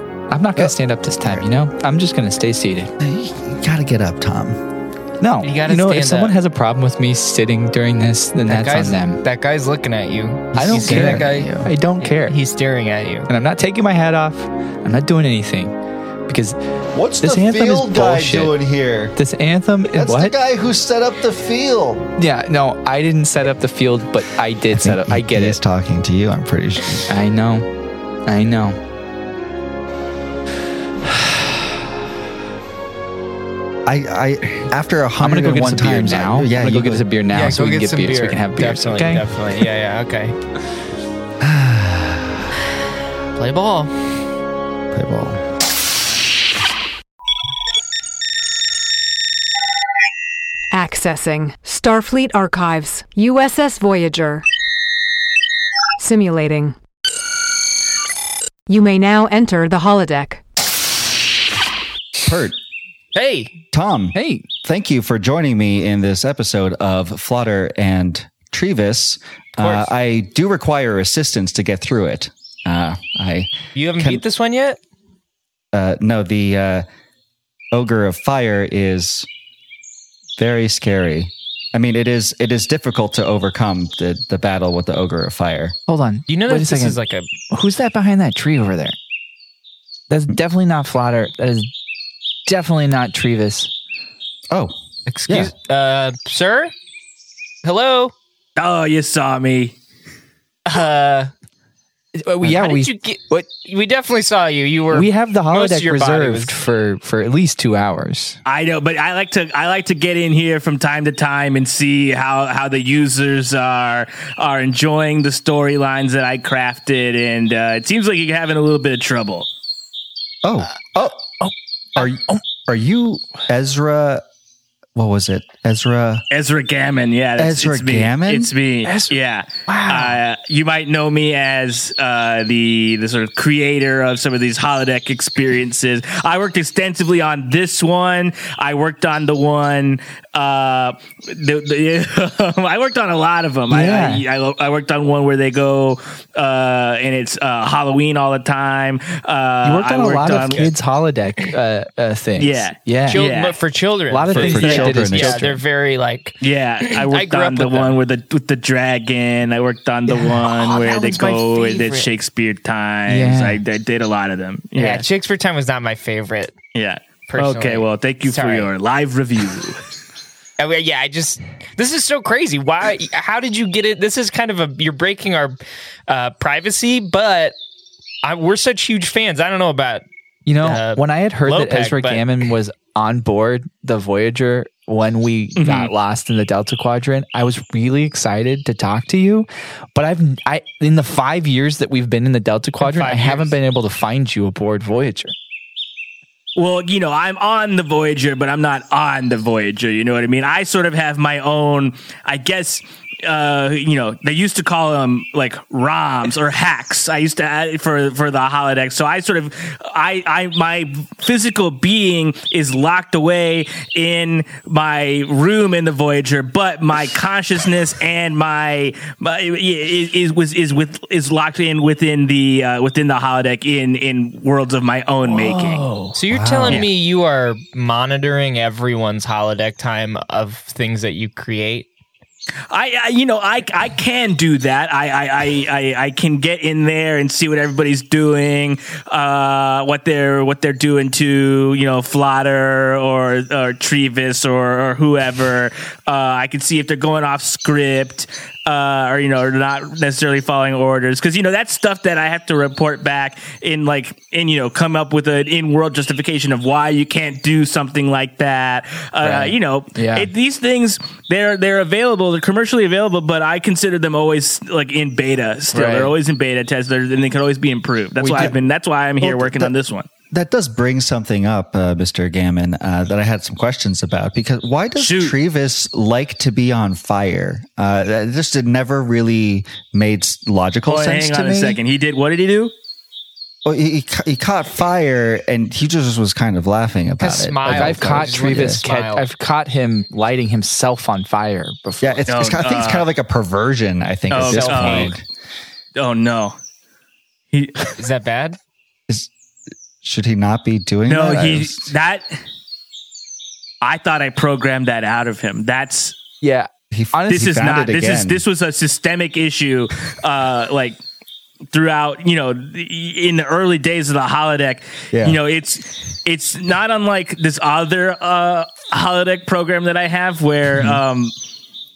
I'm not going to stand up this time, you know? I'm just going to stay seated. You gotta get up, Tom. No. You gotta know, stand if someone up. has a problem with me sitting during this, then That that's guy's on them. that guy's looking at you. I You don't see care. that guy. I don't care. He's staring at you. and I'm not taking my hat off. I'm not doing anything because What's This the anthem is field guy bullshit. doing here? this anthem is what? guy who set up the field. Yeah, no, I didn't set up the field, but I did set up. I get He's it. talking to you. I'm pretty sure. I know. I know. I, I after a I'm hundred gonna go and get one us a beer times. now. I- yeah, I'm gonna you go get us a beer now so we can get some beers. So we can have beers. Definitely, okay. definitely. Yeah, yeah, okay. Play ball. Play ball. Accessing Starfleet Archives, USS Voyager. Simulating. You may now enter the holodeck. Pert, Hey, Tom. Hey, Thank you for joining me in this episode of Flutter and Trevis. Uh, I do require assistance to get through it. Uh, I You haven't beat this one yet? uh, no, the uh, ogre of fire is very scary. I mean, it is it is difficult to overcome the the battle with the ogre of fire. Hold on. You know Wait that a this second. is like a Who's that behind that tree over there? That's definitely not Flatter. That is definitely not Trevis. Oh, excuse uh sir? Hello? Oh, you saw me. Uh Uh, we- yeah, how did we you get, what- we definitely saw you. You were we have the most of holodeck your body reserved was- for for at least two hours. I know, but I like to I like to get in here from time to time and see how how the users are are enjoying the storylines that I crafted, and uh, it seems like you're having a little bit of trouble. oh, oh, oh. Are are you Ezra? What was it? Ezra? Ezra Gammon, yeah, that's, Ezra it's me. Gammon? it's me. Ezra- Yeah, Wow. Uh, you might know me as uh, the the sort of creator of some of these holodeck experiences. I worked extensively on this one. I worked on the one. Uh, the, the, I worked on a lot of them. I, I, I, lo- I worked on one where they go uh, and it's uh, Halloween all the time. Uh, You worked on I a lot of kids' holodeck uh, uh, things. Yeah. yeah. chil- yeah. but for children. A lot of for, things for that I did children. as Yeah, children. they're very like Yeah, I worked grew up on the with them. one with the with the dragon. I worked on the one Oh, where that they one's my go and did favorite. Shakespeare times. Yeah. I, I did a lot of them. yeah. Yeah, Shakespeare time was not my favorite. yeah. Personally. Okay, well, thank you Sorry. for your live review. I mean, yeah, I just this is so crazy. Why? How did you get it? This is kind of a you're breaking our uh, privacy, but I, we're such huge fans. I don't know about You know, uh, when I had heard that E Lopec, Ezra but- Gammon was on board the Voyager when we Mm-hmm. got lost in the Delta Quadrant, I was really excited to talk to you. But I've I in the five years that we've been in the Delta Quadrant, I five haven't years. been able to find you aboard Voyager. well, you know, I'm on the Voyager, but I'm not on the Voyager. You know what I mean? I sort of have my own, I guess. Uh, you know, they used to call them like ROMs or hacks. I used to add for for the holodeck. So I sort of, I, I, my physical being is locked away in my room in the Voyager, but my consciousness and my, my is, is was is with is locked in within the uh, within the holodeck in in worlds of my own making. So you're telling me you are monitoring everyone's holodeck time of things that you create? I, I you know I I can do that. I I, I I I can get in there and see what everybody's doing, uh, what they're what they're doing to you know Flutter or or Trevis or, or whoever. Uh, I can see if they're going off script. Uh, or you know, or not necessarily following orders because you know that's stuff that I have to report back in like in you know come up with an in-world justification of why you can't do something like that. Uh, You know, Yeah. it, these things they're they're available they're commercially available but i consider them always like in beta still Right. they're always in beta test they're, and they can always be improved that's why i've been that's why i'm here Well, working the- on this one That does bring something up, uh, Mr. Gammon, uh, that I had some questions about because why does Shoot. Trevis like to be on fire? Uh, that just it never really made s- logical oh sense hang to on a me. second he did what did he do Well, he, he, ca- he caught fire and he just was kind of laughing about it. smile. Like I've though. caught Just wanted to Trevis, ca- smile. I've caught him lighting himself on fire before. Yeah, it's, it's Oh, kind of, I think it's uh, kind of like a perversion. I think oh, at this self-hate. point, oh no he Is that bad? should he not be doing no that? I he was- that i thought i programmed that out of him that's yeah. he honestly, this he is found not it this is again. this was a systemic issue uh like throughout you know in the early days of the holodeck Yeah. you know it's it's not unlike this other uh holodeck program that i have where um